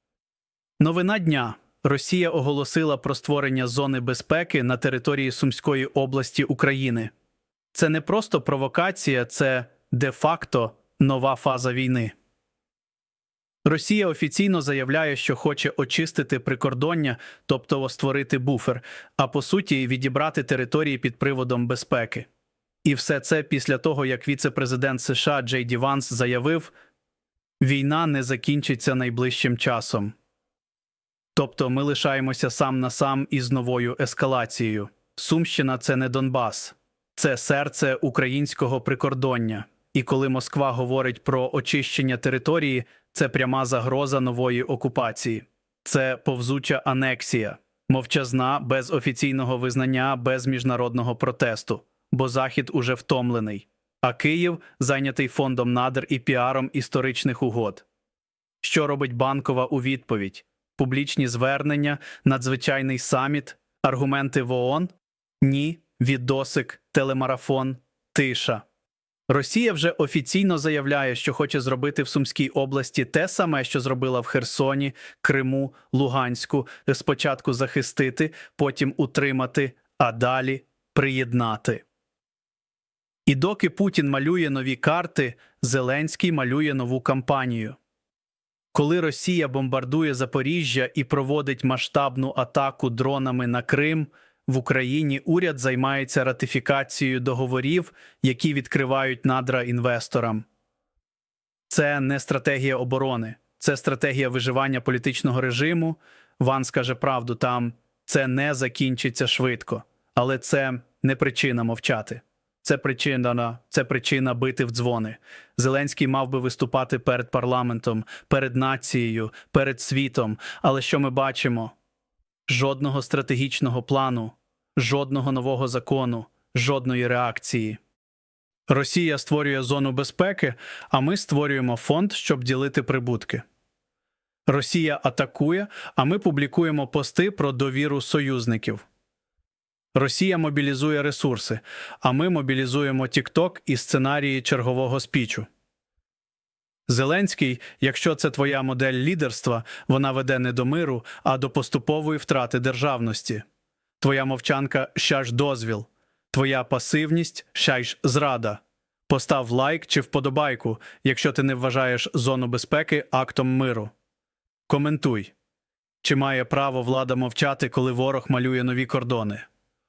Новина дня. Росія оголосила про створення зони безпеки на території Сумської області України. Це не просто провокація, це де-факто нова фаза війни. Росія офіційно заявляє, що хоче очистити прикордоння, тобто створити буфер, а по суті відібрати території під приводом безпеки. І все це після того, як віце-президент США Джей Ді Ванс заявив, війна не закінчиться найближчим часом. Тобто ми лишаємося сам на сам із новою ескалацією. Сумщина це не Донбас, це серце українського прикордоння. І коли Москва говорить про очищення території, це пряма загроза нової окупації, це повзуча анексія, мовчазна, без офіційного визнання, без міжнародного протесту, бо Захід уже втомлений, а Київ зайнятий фондом надр і піаром історичних угод. Що робить банкова у відповідь? Публічні звернення, надзвичайний саміт, аргументи в ООН? Ні, відосик, телемарафон, тиша. Росія вже офіційно заявляє, що хоче зробити в Сумській області те саме, що зробила в Херсоні, Криму, Луганську, спочатку захистити, потім утримати, а далі приєднати. І доки Путін малює нові карти, Зеленський малює нову кампанію. Коли Росія бомбардує Запоріжжя і проводить масштабну атаку дронами на Крим, в Україні уряд займається ратифікацією договорів, які відкривають надра інвесторам. Це не стратегія оборони, це стратегія виживання політичного режиму. Ван скаже правду там це не закінчиться швидко, але це не причина мовчати. Це причина, це причина бити в дзвони. Зеленський мав би виступати перед парламентом, перед нацією, перед світом. Але що ми бачимо? Жодного стратегічного плану, жодного нового закону, жодної реакції. Росія створює зону безпеки, а ми створюємо фонд, щоб ділити прибутки. Росія атакує, а ми публікуємо пости про довіру союзників. Росія мобілізує ресурси, а ми мобілізуємо TikTok і сценарії чергового спічу. Зеленський, якщо це твоя модель лідерства, вона веде не до миру, а до поступової втрати державності. Твоя мовчанка ща ж дозвіл, твоя пасивність ща ж зрада. Постав лайк чи вподобайку, якщо ти не вважаєш зону безпеки актом миру. Коментуй. Чи має право влада мовчати, коли ворог малює нові кордони?